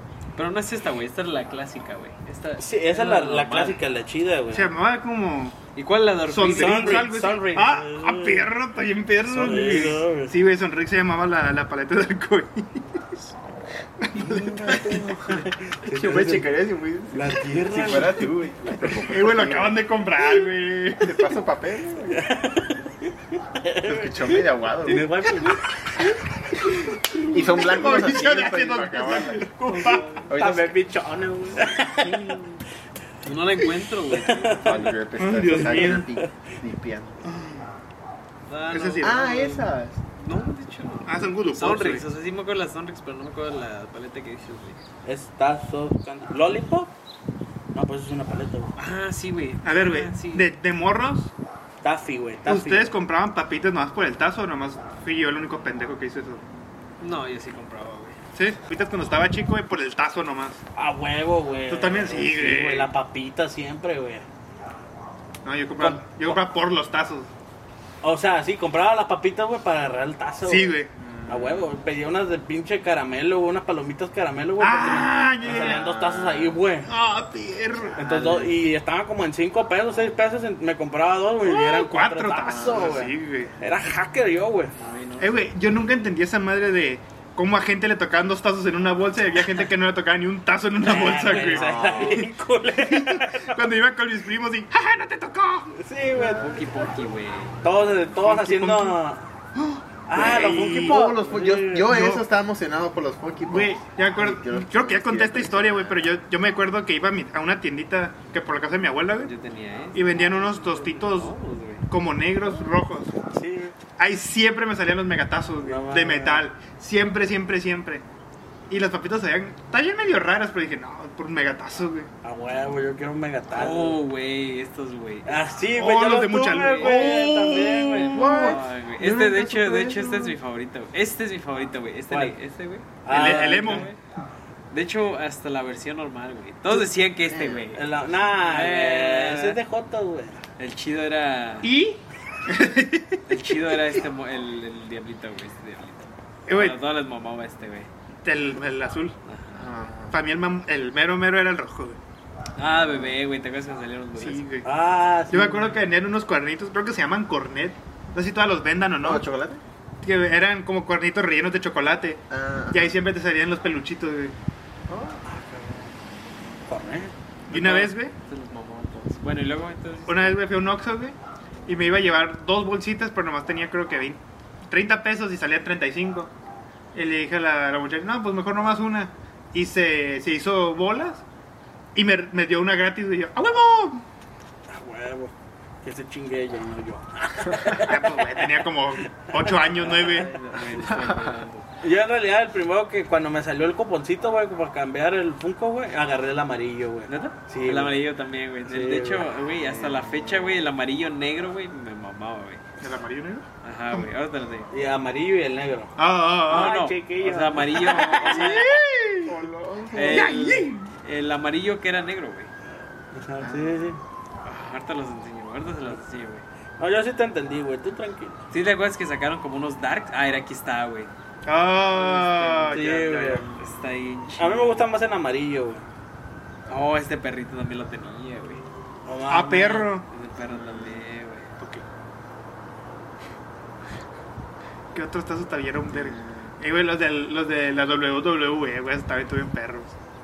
Pero no es esta, güey. Esta es la clásica, güey. Esta, Sí, esa es la, la normal. clásica, la chida, güey. Se llamaba como. ¿Y cuál es la de Sonrix, Ortiz? Sonrix, algo así. Sonrix. Ah, a perro, también perro. Sonrix, no, güey. güey. Sí, güey, Sonrix se llamaba la, la paleta de arcoíris. Yo me checaría si, fui- La si tierra. fuera tú, güey. Eh, güey, lo acaban de comprar, güey. Te paso papel, güey. Se escuchó medio aguado, güey. Tienes wifi, güey. Y son Como blancos así, dice, güey, haciendo para acabar. cosas ocupadas. Ahorita me- pues, pichona, güey. No la encuentro, güey. Cuando yo te estás- Dios estás mío. limpi- Limpiando. Ah, Esa no. sí. Ah, esas. No, de hecho. no. Ah, son Good Sonrix, o sea, sí me acuerdo de la Sonrix, pero no me acuerdo de la paleta que dices, güey. Está sofocando. ¿Lollipop? No, pues es una paleta, güey. Ah, sí, güey. A ver, güey, Ah, sí. de, de morros, Taffy, güey. Taffy. ¿ustedes compraban papitas nomás por el tazo o nomás fui yo el único pendejo que hizo eso? No, yo sí compraba, güey. Sí, papitas cuando estaba chico, güey, por el tazo nomás. A huevo, güey. Tú también sí, güey. La papita siempre, güey. No, yo compraba, Con- yo compraba por los tazos. O sea, sí, compraba las papitas, güey, para agarrar el tazo. Sí, güey. A huevo, güey. pedía unas de pinche caramelo, güey, unas palomitas caramelo, güey. Ah, porque me salían ya. dos tazos ahí, güey. Ah, perro. Entonces, dos- y estaban como en 5 pesos, 6 pesos, en- me compraba dos, güey, y eran cuatro tazos, Sí, güey. güey. Era hacker yo, güey. Ay, no. Eh, güey, yo nunca entendí esa madre de cómo a gente le tocaban dos tazos en una bolsa y había gente que no le tocaba ni un tazo en una bolsa, Eh, güey. o sea, era bien culero. Cuando iba con mis primos y, ¡jaja, no te tocó! Sí, güey. Punky Punky, güey. Todos, eh, todos Funky, haciendo. funky. Ah, los Güey. Funky Oh, Pop. los fu- yo, yo, Yo- eso estaba emocionado por los Funky Pop. Güey, ya me acuerdo. Yo los- Creo que ya conté esta historia, güey, pero yo, yo me acuerdo que iba a, mi- a una tiendita que por la casa de mi abuela, güey, Yo tenía, ¿eh? y vendían unos tostitos Todos, güey. como negros, rojos. Sí, güey. Ahí siempre me salían los megatazos, güey, No mames. de metal. Siempre, siempre, siempre. Y las papitas salían, salían medio raras, pero dije, no, por un megatazo, güey. A huevo, yo quiero un megatal. Oh, güey, estos, güey. Ah, sí, Oh, güey. yo los de mucha tuve, luz. güey, Oh, también, güey. what? Ay, güey. Yo Este, nunca de hecho, supe de hecho, eso, este es güey. mi favorito. güey. Este es mi favorito, güey. Este, ¿Cuál? le- este, güey. Ah, el, el emo. Este, güey. De hecho, hasta la versión normal, güey. Todos decían que este, Oh. güey. El- Nah, güey, Eh. ese es de Joto, güey. El chido era. Y, El chido era este, mo- el, el diablito, güey. Este diablito. eh, güey, A todas las mamaba este, güey. el, el azul. Ajá. Ah, Para mí el, mam- el mero mero era el rojo, güey. Ah, bebé, güey. ¿Te acuerdas que salieron los bebés? Sí, güey. Ah, sí. Yo me acuerdo que vendían unos cuernitos, creo que se llaman cornet. No sé si todas los vendan o no. ¿No? ¿Chocolate? que eran como cuernitos rellenos de chocolate. Ah, Y ahí siempre te salían los peluchitos, güey. oh, Joder. Y una vez, güey, Se los mamó a todos. Bueno, y luego entonces. una vez, güey, fui a un Oxxo, güey, y me iba a llevar dos bolsitas, pero nomás tenía creo que 20, 30 pesos y salía 35. Y le dije a la, a la muchacha, no, pues mejor nomás una. Y se, se hizo bolas y me, me dio una gratis, güey, y yo, ¡a huevo! A huevo. Que se chingue ella, no yo. Ya, pues, güey, tenía como 8 años, 9. Ay, no, güey, estoy llorando. Yo en realidad el primero que cuando me salió el cuponcito, güey, para cambiar el Funko, güey, agarré el amarillo, güey. ¿Neta? Sí, El güey. amarillo también, güey. Sí, de hecho, güey. güey, hasta la fecha, güey, el amarillo negro, güey, me mamaba, güey. ¿El amarillo negro? Ajá, güey. Ahora te lo digo. Y el amarillo y el negro. Ah, ah, No, Ay, no. O chiquillo. sea, amarillo. o sea, el, Eh. ay. el amarillo que era negro, güey. Ajá, Sí, sí. Ah, Ahorita los enseño, ahorita se los enseño, güey. No, yo sí te entendí, güey. Tú tranquilo. ¿Sí te acuerdas que sacaron como unos darks? Ah, era aquí está, güey. ah. Ah, Sí, ya, ya, güey. ya. Está ahí. A mí me gusta más en amarillo, güey. Oh, este perrito también lo tenía, güey. No Ah, mames. perro. Ese perro también, güey. Ok. ¿Qué otros tazos estaban verga? Eh, güey, los, del, los de la WWE, güey, estaban bien perros.